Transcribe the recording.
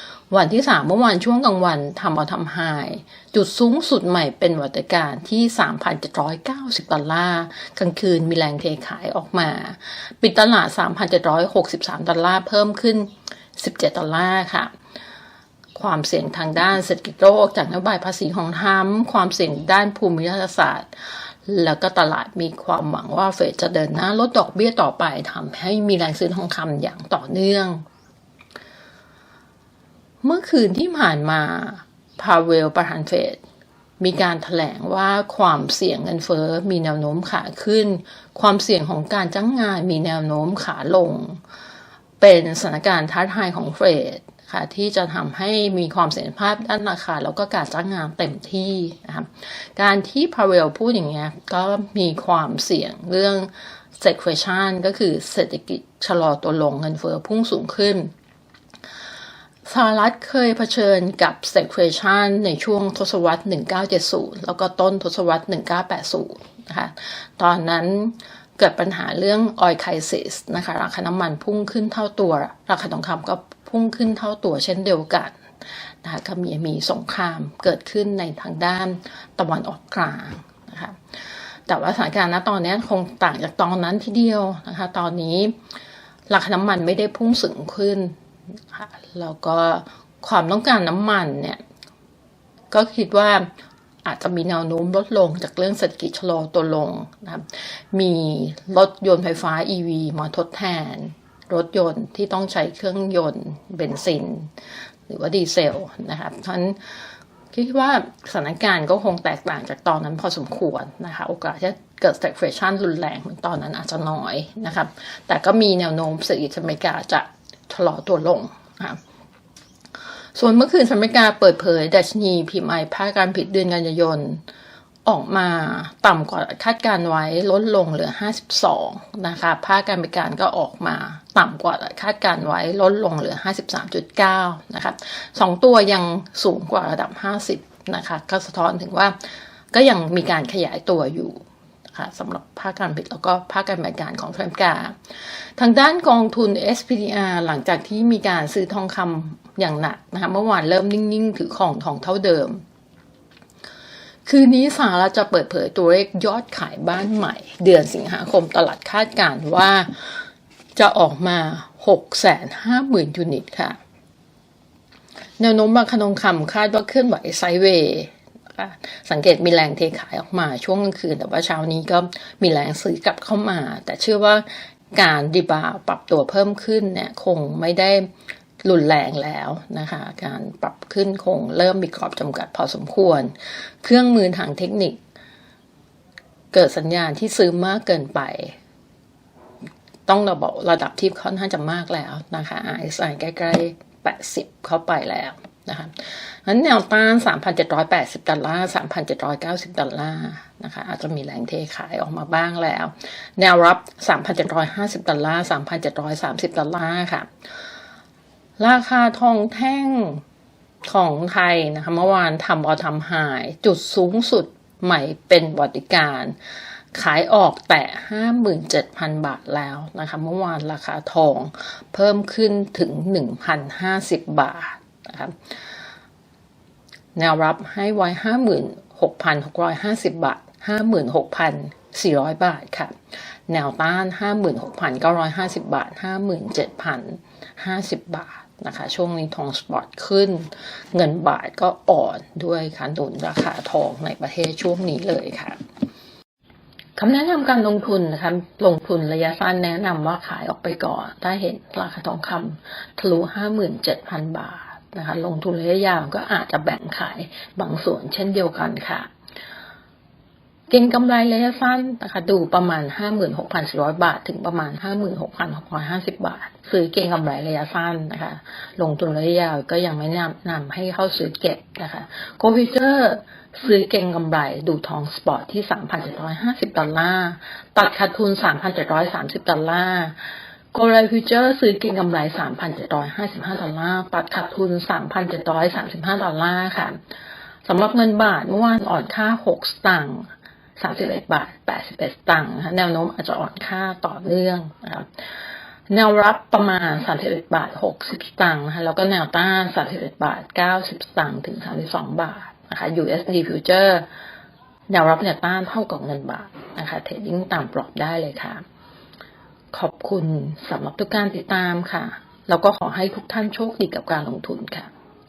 วันที่ 3 เมื่อวานช่วงกลางวันทำเอาทำหาย จุดสูงสุดใหม่เป็นวัตการที่ 3,790 ดอลลาร์กลางคืนมีแรงเทขายออกมา ปิดตลาด 3,763 ดอลลาร์เพิ่มขึ้น 17 ดอลลาร์ค่ะ ความเสี่ยงทางด้านเศรษฐกิจโลกจากนโยบายภาษีของทัมความเสี่ยงด้านภูมิรัฐศาสตร์ แล้วก็ตลาดมีความหวังว่าเฟดจะเดินหน้าลดดอกเบี้ยต่อไปทำให้มีแรงซื้อทองคำอย่างต่อเนื่อง เมื่อคืนที่ผ่านมาพาเวลประธานเฟดมีการถแถลงว่าความเสี่ยงเงินเฟ้อมีแนวโน้มขาขึ้น ความเสี่ยงของการจ้างงานมีแนวโน้มขาลง เป็นสถานการณ์ท้าทายของเฟด ค่ะที่จะทำให้มีความเสถียรภาพด้านราคา แล้วก็การจ้างงานเต็มที่นะคะการที่พาเวลพูดอย่างเงี้ยก็มีความเสี่ยงเรื่อง stagflation ก็คือเศรษฐกิจชะลอตัวลงเงินเฟ้อพุ่งสูงขึ้นสหรัฐเคยเผชิญกับ stagflation ในช่วงทศวรรษ 1970 แล้วก็ต้นทศวรรษ 1980 นะคะ ตอนนั้น เกิดปัญหาเรื่อง oil crisis นะคะ ราคาน้ำมันพุ่งขึ้นเท่าตัว ราคาทองคำก็พุ่งขึ้นเท่าตัวเช่นเดียวกันนะคะก็มีมีสงครามเกิดขึ้นในทางด้านตะวันออกกลางนะคะแต่ว่าสถานการณ์ณตอนนี้คงต่างจากตอนนั้นทีเดียวนะคะ ตอนนี้ราคาน้ำมันไม่ได้พุ่งสูงขึ้นค่ะแล้วก็ความต้องการน้ำมันเนี่ย ก็คิดว่า อาจจะมีแนวโน้มลดลงจากเรื่องเศรษฐกิจชะลอตัวลงนะครับมีรถยนต์ไฟฟ้า EV มาทดแทน รถยนต์ที่ต้องใช้เครื่องยนต์เบนซิน หรือว่าดีเซลนะครับท่านคิดว่าสถานการณ์ก็คงแตกต่างจากตอนนั้นพอสมควรนะคะ โอกาสที่เกิด stagflation รุนแรงเหมือนตอนนั้นอาจจะน้อยนะครับ แต่ก็มีแนวโน้มเศรษฐกิจอเมริกาจะชะลอตัวลงนะคะ ส่วนเมื่อคืนสหรัฐอเมริกาเปิดเผยดัชนีพิมพ์ภาคการผลิตเดือนกันยายน ออกมาต่ำกว่าคาดการไว้ลดลงเหลือ 52 นะคะ ภาคการบริการก็ออกมาต่ำกว่าคาดการไว้ลดลงเหลือ 53.9 นะคะสองตัวยังสูงกว่าระดับ 50 นะคะ ก็สะท้อนถึงว่าก็ยังมีการขยายตัวอยู่ ค่ะสำหรับภาคการผลิตแล้วก็ภาคการบริการของทรัมป์กา ทางด้านกองทุน SPDR หลังจากที่มีการซื้อทองคำอย่างหนักนะคะเมื่อวานเริ่มนิ่ง ๆ ถือของทองเท่าเดิม คืนนี้สหรัฐจะเปิดเผยตัวเลขยอดขายบ้านใหม่ เดือนสิงหาคมตลาดคาดการว่าจะออกมา 650,000 ยูนิตค่ะ แนวโน้มราคาทองคำคาดว่าเคลื่อนไหวไซด์เวย์ สังเกตมีแรงเทขายออกมาช่วงกลางคืน แต่ว่าเช้านี้ก็มีแรงซื้อกลับเข้ามา แต่เชื่อว่าการดีบาปรับตัวเพิ่มขึ้นเนี่ยคงไม่ได้รุนแรงแล้วนะคะ การปรับขึ้นคงเริ่มมีกรอบจำกัดพอสมควร เครื่องมือทางเทคนิค เกิดสัญญาณที่ซื้อมากเกินไป ต้องระบอกระดับที่ค่อนข้างจะมากแล้วนะคะ RSI ใกล้ๆ 80 เข้าไปแล้ว นะคะนั้นแนวต้าน 3,780 ดอลลาร์ 3,790 ดอลลาร์นะคะ อาจจะมีแรงเทขายออกมาบ้างแล้ว แนวรับ 3,750 ดอลลาร์ 3,730 ดอลลาร์ค่ะ ราคาทองแท่งของไทยนะคะ เมื่อวานทำออทำหาย จุดสูงสุดใหม่เป็นบริการ ขายออกแต่ 57,000 บาทแล้วนะคะ เมื่อวานราคาทองเพิ่มขึ้นถึง 1,050 บาท นะครับแนวรับให้ไว้56,650บาท56,400บาทค่ะ แนวต้าน56,950บาท57,050บาทนะคะช่วงนี้ทองสปอตขึ้น เงินบาทก็อ่อนด้วยการดุนราคาทองในประเทศช่วงนี้เลยค่ะคำแนะนำการลงทุนนะคะลงทุนระยะสั้นแนะนำว่าขายออกไปก่อน ถ้าเห็นราคาทองคำทะลุ57,000บาท นะคะ ลงทุนระยะยาวก็อาจจะแบ่งขายบางส่วนเช่นเดียวกันค่ะ เก็งกำไรระยะสั้นนะคะดูประมาณ 56,400 บาท ถึงประมาณ 56,650 บาท ซื้อเก็งกำไรระยะสั้นนะคะ ลงทุนระยะยาวก็ยังไม่แนะนำให้เข้าซื้อเก็บนะคะโกฟิเจอร์ซื้อเก็งกำไรดูทองสปอร์ตที่ 3,750 ดอลลาร์ ตัดขาดทุน 3,730 ดอลลาร์ กลด์ฟิวเจอร์ซื้อกินกำไร 3,755 ดอลลาร์ ปัดขาดทุน 3,735 ดอลลาร์ค่ะ สำหรับเงินบาทเมื่อวานอ่อนค่า 6 สตางค์31 บาท 81 สตางค์นะคะแนวโน้มอาจจะอ่อนค่าต่อเนื่องนะครับแนวรับประมาณ 31 บาท 60 สตางค์นะคะแล้วก็แนวต้าน 31 บาท 90 สตางค์ถึง 32 บาทนะคะ USD Future แนวรับแนวต้านเท่ากับเงินบาทนะคะ เทรดดิ้งตามกรอบได้เลยค่ะ ขอบคุณสำหรับทุกการติดตามค่ะ แล้วก็ขอให้ทุกท่านโชคดีกับการลงทุนค่ะ